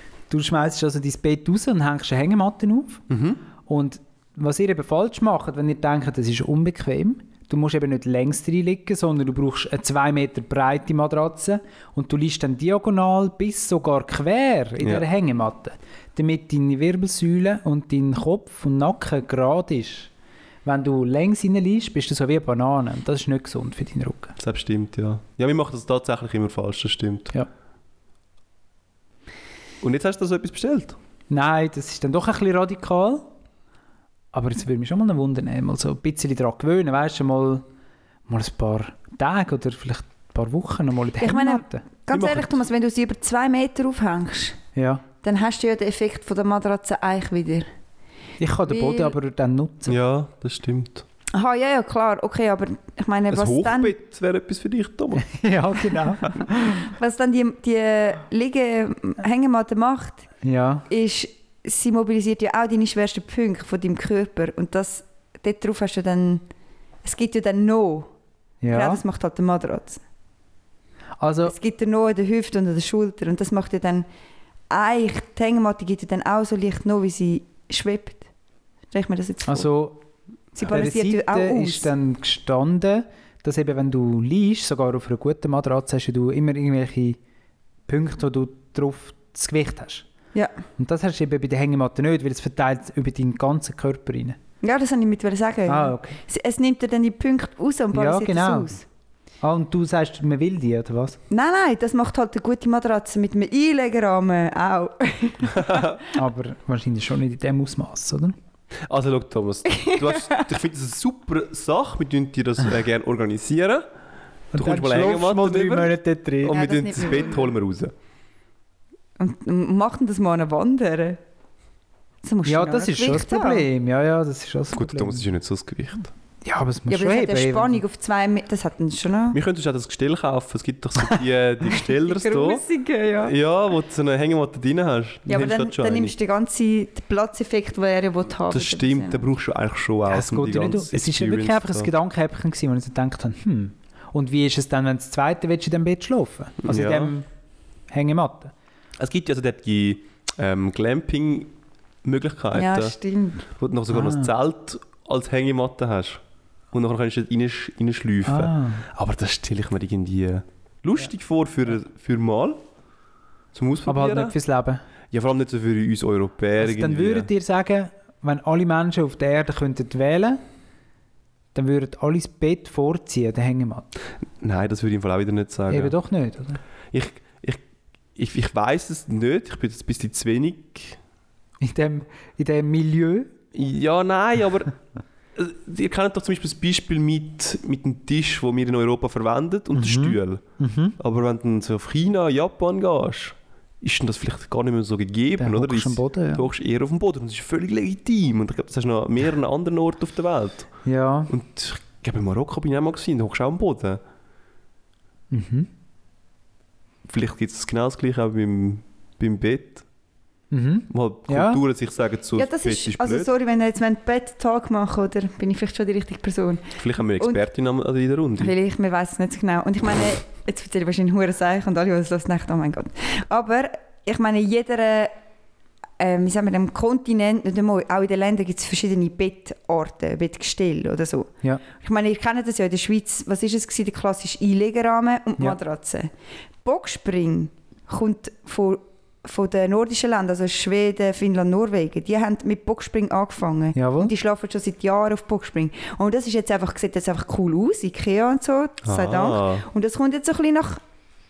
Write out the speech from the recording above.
Du schmeißt also dein Bett raus und hängst eine Hängematte auf. Und was ihr eben falsch macht, wenn ihr denkt, das ist unbequem, Du musst eben nicht längs drin liegen, sondern du brauchst eine 2 Meter breite Matratze und du liegst dann diagonal bis sogar quer in Ja. der Hängematte, damit deine Wirbelsäule und dein Kopf und Nacken gerade ist. Wenn du längs rein liegst, bist du so wie eine Banane und das ist nicht gesund für deinen Rücken. Das stimmt, ja. Ja, wir machen das tatsächlich immer falsch, das stimmt. Ja. Und jetzt hast du so etwas bestellt? Nein, das ist dann doch ein bisschen radikal. Aber jetzt würde mich schon mal noch wundern, ey, mal so ein bisschen daran gewöhnen, weißt du, mal, mal ein paar Tage oder vielleicht ein paar Wochen noch mal in der Ich meine- Hängematte. Ganz Wir ehrlich, Thomas, wenn du sie über zwei Meter aufhängst, Ja. dann hast du ja den Effekt von der Matratze eigentlich wieder. Ich kann den Boden Weil- aber dann nutzen. Ja, das stimmt. Aha, ja, ja, klar, okay, aber ich meine, Ein was dann, Hochbett wäre etwas für dich, Thomas. Ja, genau. was dann die, die Liege, Hängematte macht, ja. ist, sie mobilisiert ja auch deine schwersten Punkte von deinem Körper und das, dort drauf hast du dann, es gibt ja dann noch, ja. Ja. das macht halt der Matratze. Also, Es gibt ja noch an der Hüfte und an der Schulter und das macht ja dann, eigentlich, die Hängematte gibt ja dann auch so leicht noch, wie sie schwebt. Stell ich mir das jetzt vor. also sie An dieser balanciert ja auch Seite aus. ist dann gestanden, dass eben, wenn du liegst, sogar auf einer guten Matratze, hast du immer irgendwelche Punkte, wo du drauf das Gewicht hast. Ja. Und das hast du eben bei der Hängematte nicht, weil es verteilt über deinen ganzen Körper rein. ja, das wollte ich mit sagen. Ah, okay. Es- Es nimmt dir dann die Punkte raus und Ja, balanciert ja, genau. genau. aus. Ah, und du sagst, man will die, oder was? Nein, nein, das macht halt eine gute Matratze mit einem Einlegerrahmen auch. Aber wahrscheinlich schon nicht in dem Ausmaß, oder? Also, schau, Thomas, du hast, ich finde das eine super Sache. Wir würden dir das äh, gerne organisieren. Und kommst dann mal eine schlafst Hängematte mal drei drüber. Monate dort drin. Und Ja, wir das tun nimmt das mich Bett holen wir raus. Und und mach denn das mal an Wandern. Das musst du Ja, noch das ein ist schon das Gewicht haben. Problem. Ja, ja, das ist schon das Gut, Problem. Thomas ist ja nicht so das Gewicht. Ja, aber es muss Ja, schon aber es hat eine eben- Spannung auf zwei Meter. Das hat dann schon noch... Wir könnten uns auch das Gestell kaufen. Es gibt doch so die, die Gesteller hier. Grusige, ja. Ja, wo du so eine Hängematte drin hast. Ja, aber nimmst du dann, das schon dann eine. nimmst du den ganzen den Platzeffekt, den er ja will haben Das stimmt, dann brauchst du eigentlich schon auch. Ja, es um die geht ja nicht um. ganze Es ist ja wirklich Experience einfach ein zu Gedankenhäppchen, gewesen, wo ich so gedacht habe, hm, und wie ist es dann, wenn das zweite willst, du in dem Bett schlafen? Also Ja. in dem Hängematte. haben. Es gibt ja also dort die ähm, Glamping-Möglichkeiten, Ja, stimmt. wo du noch sogar noch Ah. das Zelt als Hängematte hast. Und nachher kannst du dort reinsch- reinschleifen. Ah, Aber das stelle ich mir irgendwie lustig vor für, für mal. Zum Ausprobieren. aber halt nicht fürs Leben. ja, vor allem nicht so für uns Europäer. Also dann irgendwie. würdet ihr sagen, wenn alle Menschen auf der Erde könnten wählen dann würden alle das Bett vorziehen, der Hängematte. Nein, das würde ich im Fall auch wieder nicht sagen. Eben doch nicht, oder? Ich, ich, ich, ich weiß es nicht. Ich bin jetzt ein bisschen zu wenig. In dem, in dem Milieu. Ja, nein, aber äh, ihr kennt doch zum Beispiel das Beispiel mit, mit dem Tisch, den wir in Europa verwenden und den Mhm. Stuhl. Aber wenn du dann so auf China, Japan gehst, ist denn das vielleicht gar nicht mehr so gegeben, Dann oder? hockst du am Ist- Boden, ja. Du hockst eher auf dem Boden und das ist völlig legitim. Und ich glaube, das hast du noch an mehreren anderen Orten auf der Welt. Ja. Und ich glaube, in Marokko bin ich auch mal gesehen, da hockst du auch am Boden. Mhm. Vielleicht gibt es genau das gleiche auch beim, beim Bett. Mhm. Mal Ja. Kulturen sich sagen, so ja, das das Bett ist... ist, Also blöd. sorry, wenn ihr jetzt einen Bett-Talk machen oder bin ich vielleicht schon die richtige Person. Vielleicht haben wir eine und- Expertin am- an dieser Runde. Vielleicht, wir wissen es nicht genau. Und ich meine, jetzt erzähle ich wahrscheinlich hure Sachen und alle, die es hören, denken, oh mein Gott. Aber ich meine, jeder, äh, wie sagen wir, dem Kontinent, nicht einmal, auch in den Ländern gibt es verschiedene Bettarten, Bettgestelle oder so. Ja. Ich meine, ihr kennt das ja in der Schweiz, was ist es gewesen, der klassische Einlegerrahmen und die Ja. Matratze. Boxspring kommt von, von den nordischen Ländern, also Schweden, Finnland, Norwegen. Die haben mit Boxspring angefangen. Jawohl. Und die schlafen schon seit Jahren auf Boxspring. Und das ist jetzt einfach, sieht jetzt einfach cool aus, Ikea und so, sei Dank. Ah. Und das kommt jetzt so ein bisschen nach